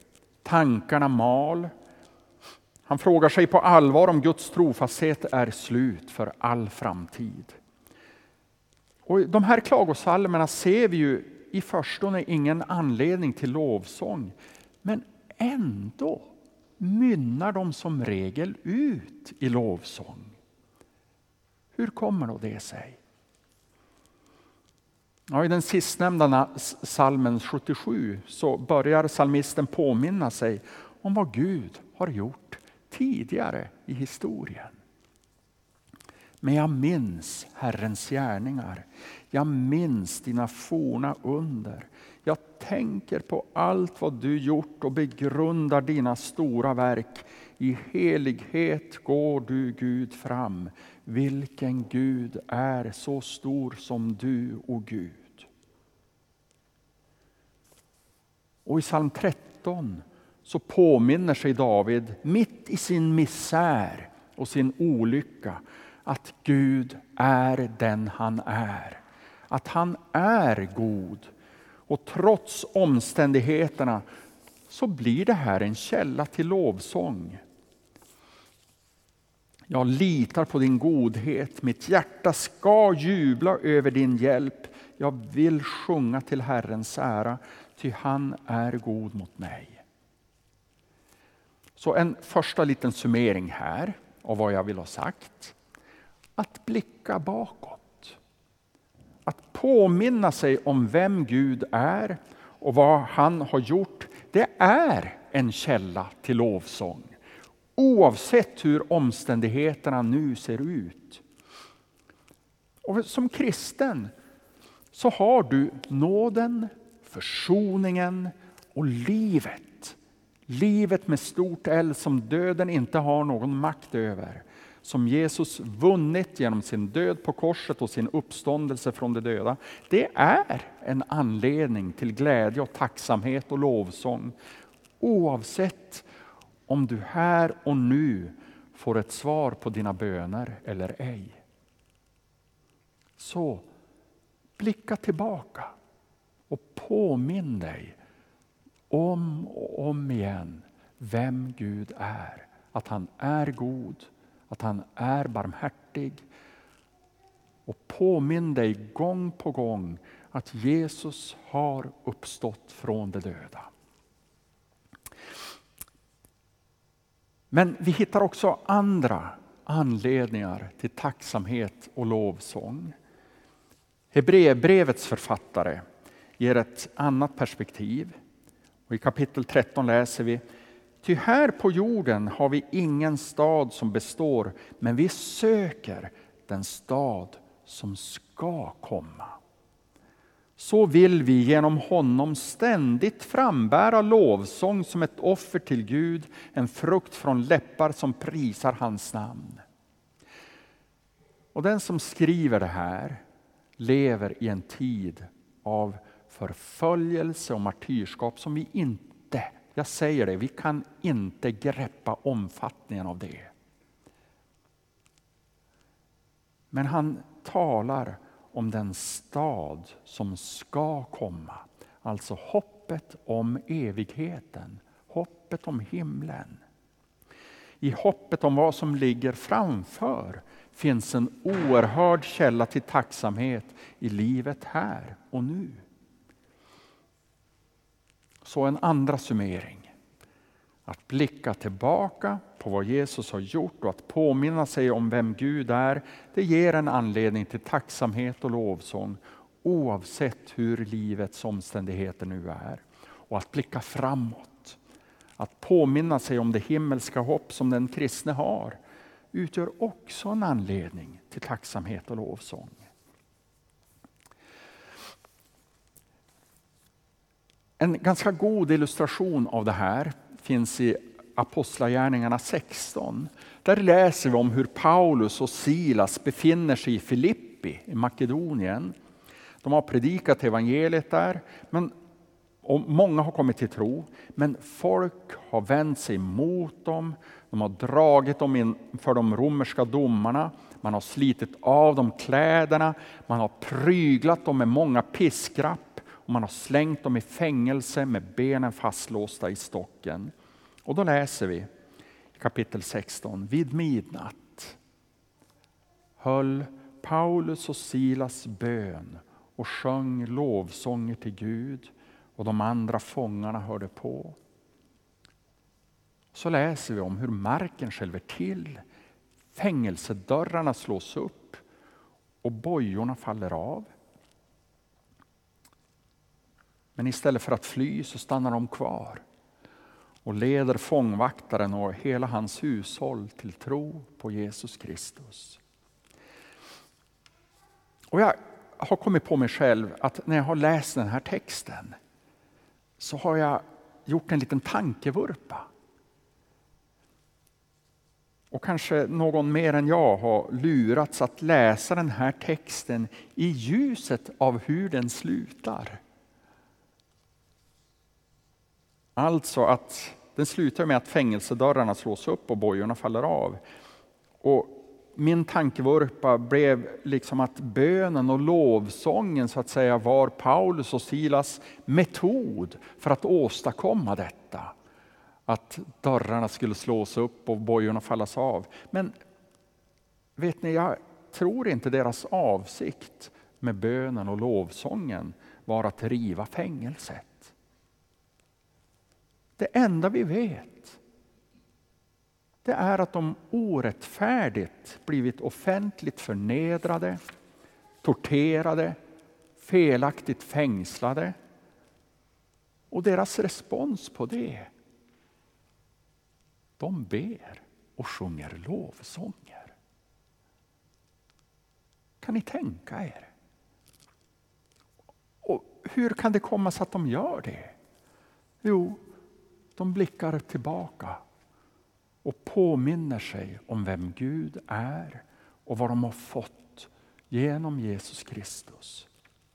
tankarna mal, han frågar sig på allvar om Guds trofasthet är slut för all framtid. Och de här klagosalmerna ser vi ju i förstone ingen anledning till lovsång. Men ändå mynnar de som regel ut i lovsång. Hur kommer då det sig? Ja, I den sistnämnda salmen 77 så börjar salmisten påminna sig om vad Gud har gjort tidigare i historien. Men jag minns Herrens gärningar. Jag minns dina forna under. Jag tänker på allt vad du gjort och begrundar dina stora verk. I helighet går du Gud fram. Vilken Gud är så stor som du, o Gud. Och i psalm 13 så påminner sig David mitt i sin misär och sin olycka att Gud är den han är. Att han är god. Och trots omständigheterna så blir det här en källa till lovsång. Jag litar på din godhet, mitt hjärta ska jubla över din hjälp. Jag vill sjunga till Herrens ära, ty han är god mot mig. Så en första liten summering här av vad jag vill ha sagt. Att blicka bakåt. Att påminna sig om vem Gud är och vad han har gjort. Det är en källa till lovsång. Oavsett hur omständigheterna nu ser ut. Och som kristen så har du nåden, försoningen och livet Livet med stort L som döden inte har någon makt över. Som Jesus vunnit genom sin död på korset och sin uppståndelse från de döda. Det är en anledning till glädje och tacksamhet och lovsång. Oavsett om du här och nu får ett svar på dina böner eller ej. Så blicka tillbaka och påminn dig om och om igen vem Gud är. Att han är god, att han är barmhärtig. Och påminn dig gång på gång att Jesus har uppstått från de döda. Men vi hittar också andra anledningar till tacksamhet och lovsång. Hebreerbrevets författare ger ett annat perspektiv. Och I kapitel 13 läser vi Ty här på jorden har vi ingen stad som består, men vi söker den stad som ska komma. Så vill vi genom honom ständigt frambära lovsång som ett offer till Gud, en frukt från läppar som prisar hans namn. Och den som skriver det här lever i en tid av förföljelse och martyrskap som vi inte, jag säger det, vi kan inte greppa omfattningen av det. Men han talar om den stad som ska komma. Alltså hoppet om evigheten, hoppet om himlen. I hoppet om vad som ligger framför finns en oerhörd källa till tacksamhet i livet här och nu. Så en andra summering. Att blicka tillbaka på vad Jesus har gjort och att påminna sig om vem Gud är, det ger en anledning till tacksamhet och lovsång oavsett hur livets omständigheter nu är. Och att blicka framåt, att påminna sig om det himmelska hopp som den kristne har utgör också en anledning till tacksamhet och lovsång. En ganska god illustration av det här finns i Apostlagärningarna 16. Där läser vi om hur Paulus och Silas befinner sig i Filippi i Makedonien. De har predikat evangeliet där, men, och många har kommit till tro. Men folk har vänt sig mot dem. De har dragit dem inför de romerska domarna. Man har slitit av dem kläderna. Man har pryglat dem med många piskrapp. Och man har slängt dem i fängelse med benen fastlåsta i stocken. Och då läser vi kapitel 16. Vid midnatt höll Paulus och Silas bön och sjöng lovsånger till Gud och de andra fångarna hörde på. Så läser vi om hur marken skälver till, fängelsedörrarna slås upp och bojorna faller av. Men istället för att fly så stannar de kvar och leder fångvaktaren och hela hans hushåll till tro på Jesus Kristus. Och jag har kommit på mig själv att när jag har läst den här texten så har jag gjort en liten tankevurpa. Och kanske någon mer än jag har lurats att läsa den här texten i ljuset av hur den slutar. Alltså att den slutar med att fängelsedörrarna slås upp och bojorna faller av. Och min tankevurpa blev liksom att bönen och lovsången så att säga var Paulus och Silas metod för att åstadkomma detta. Att dörrarna skulle slås upp och bojorna fallas av. Men vet ni, jag tror inte deras avsikt med bönen och lovsången var att riva fängelset. Det enda vi vet det är att de orättfärdigt blivit offentligt förnedrade, torterade, felaktigt fängslade. Och deras respons på det, de ber och sjunger lovsånger. Kan ni tänka er? Och hur kan det komma sig att de gör det? Jo, de blickar tillbaka och påminner sig om vem Gud är och vad de har fått genom Jesus Kristus.